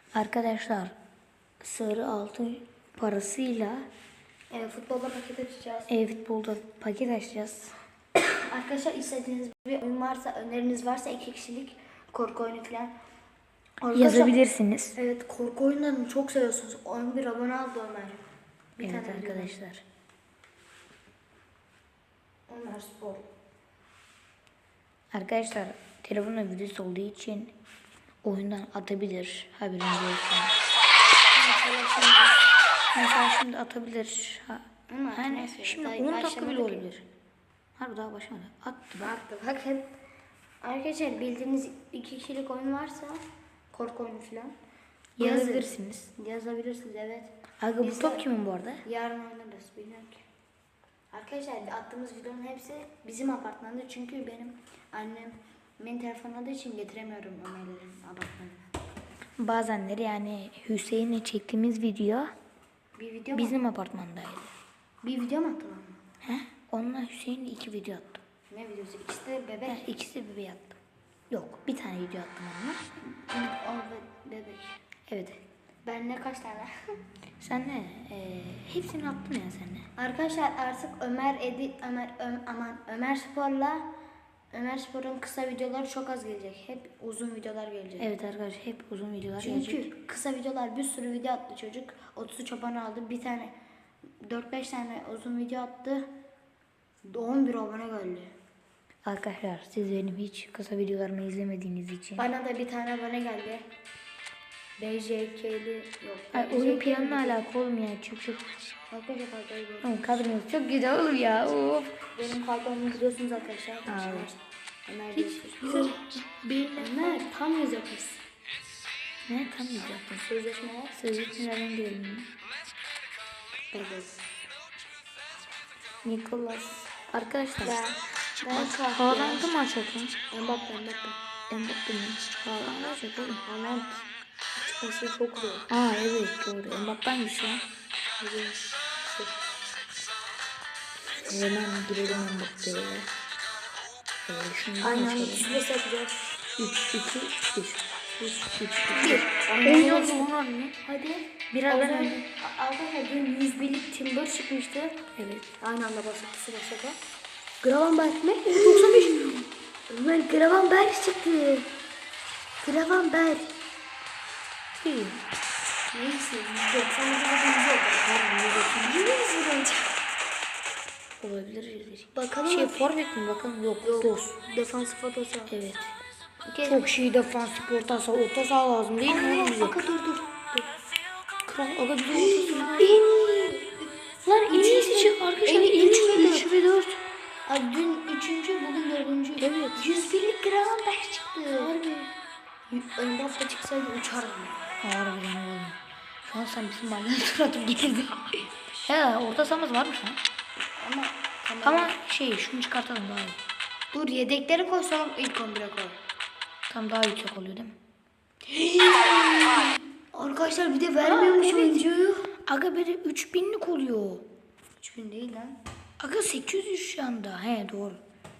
Arkadaşlar sarı altın parasıyla Evet, futbolda paket açacağız. e-futbolda paket açacağız. Arkadaşlar istediğiniz bir oyun varsa, öneriniz varsa iki kişilik korku oyunu falan. Arkadaşlar- Yazabilirsiniz. Evet, korku oyunlarını çok seviyorsunuz. 11 abone aldı Ömer. Bir Evet arkadaşlar. Ömer Spor. Arkadaşlar telefonla virüs olduğu için oyundan atabilir. Haberiniz olsun. Mesela şimdi atabilir. Ha, Ama yani şimdi daha 10 dakika bile olabilir. Harbi daha başlamadı. Attı bak. baktı bakın. Arkadaşlar bildiğiniz iki kişilik oyun varsa korku oyunu falan Yazabilirsiniz. Yazabilirsiniz evet. Aga bu top kimin bu arada? Yarın oynarız bilmiyorum ki. Arkadaşlar attığımız videonun hepsi bizim apartmanda çünkü benim annem benim telefon aldığı için getiremiyorum Ömer'lerin apartmanına. Bazenleri yani Hüseyin'le çektiğimiz video Bir video mu? bizim apartmandaydı. Bir video mu attın ama? He? Onunla Hüseyin'le iki video attım. Ne videosu? İkisi de bebek. He, ikisi bebeği attım. Yok bir tane video attım onunla. O be- bebek. Evet. Ben ne kaç tane? Sen ne? Ee, hepsini attım ya seninle. Arkadaşlar artık Ömer Edi Ömer Ö- aman Ömer Spor'la Ömer Spor'un kısa videoları çok az gelecek. Hep uzun videolar gelecek. Evet arkadaşlar hep uzun videolar gelecek. Çünkü kısa videolar bir sürü video attı çocuk. 30 çoban aldı. Bir tane 4-5 tane uzun video attı. 11 abone geldi. Arkadaşlar siz benim hiç kısa videolarımı izlemediğiniz için. Bana da bir tane abone geldi. BJK'li yok. Ay, oyun planla alakalı oğlum ya. Çık çık. Arkadaşlar. Oğlum kadınız çok güzel oğlum ya. Of. Benim kartonumu biliyorsunuz arkadaşlar. Evet. Ömer Hiç diyorsunuz. Ömer tam yüz yapmışsın. Ne tam diyecektim. Sözleşme var. Sözleşmelerden girelim. Evet. Nicholas. Arkadaşlar. Ben, ben. Haaland'ı mı açalım? Mbappe, Mbappe. Mbappe mi? Haaland'ı açalım. Haaland çıkması çok zor. Aa evet doğru. Mbappe hangisi ya? Hemen girelim Mbappe'ye. Ee, Aynen şurası yapacağız. 3, 2, 1. 3, 2, Bir. 1. Oynuyoruz onlar mı? Hadi. Biraz O ben öndeyim. Arkadaşlar dün 101'lik Timber çıkmıştı. Evet. Aynı anda basıp sıra sıra. Gravenberg mi? 95. Ömer Gravenberg çıktı. Gravenberg. İyi. Neyse 199 100 Olabilir. Bakalım. Şey forvet mi bakalım? Yok. Yok. Dos. Defansif orta saha. Evet. Gel. Çok şey defansif orta saha. Orta saha lazım değil mi oğlum bize? Baka dur dur. Kral aga bize orta Lan en iyisi çık arkadaşlar. En iyi 3 üç 3 ve 4. Ay dün üçüncü, bugün dördüncü. Evet. 101'lik Gravenberg çıktı. Harbi. Mbappe çıksaydı uçardım. Harbiden oğlum. Şu an sen bizim mahalleye tur atıp getirdin. He orta sahamız varmış lan. Ama tamam. Ama şey şunu çıkartalım daha iyi. Dur yedekleri koy sonra ilk 11'e koy. Tam daha yüksek oluyor değil mi? Arkadaşlar bir de vermiyormuş evet. oyuncuyu. Aga böyle 3000'lik oluyor. 3000 değil lan. Aga 800 şu anda. He doğru.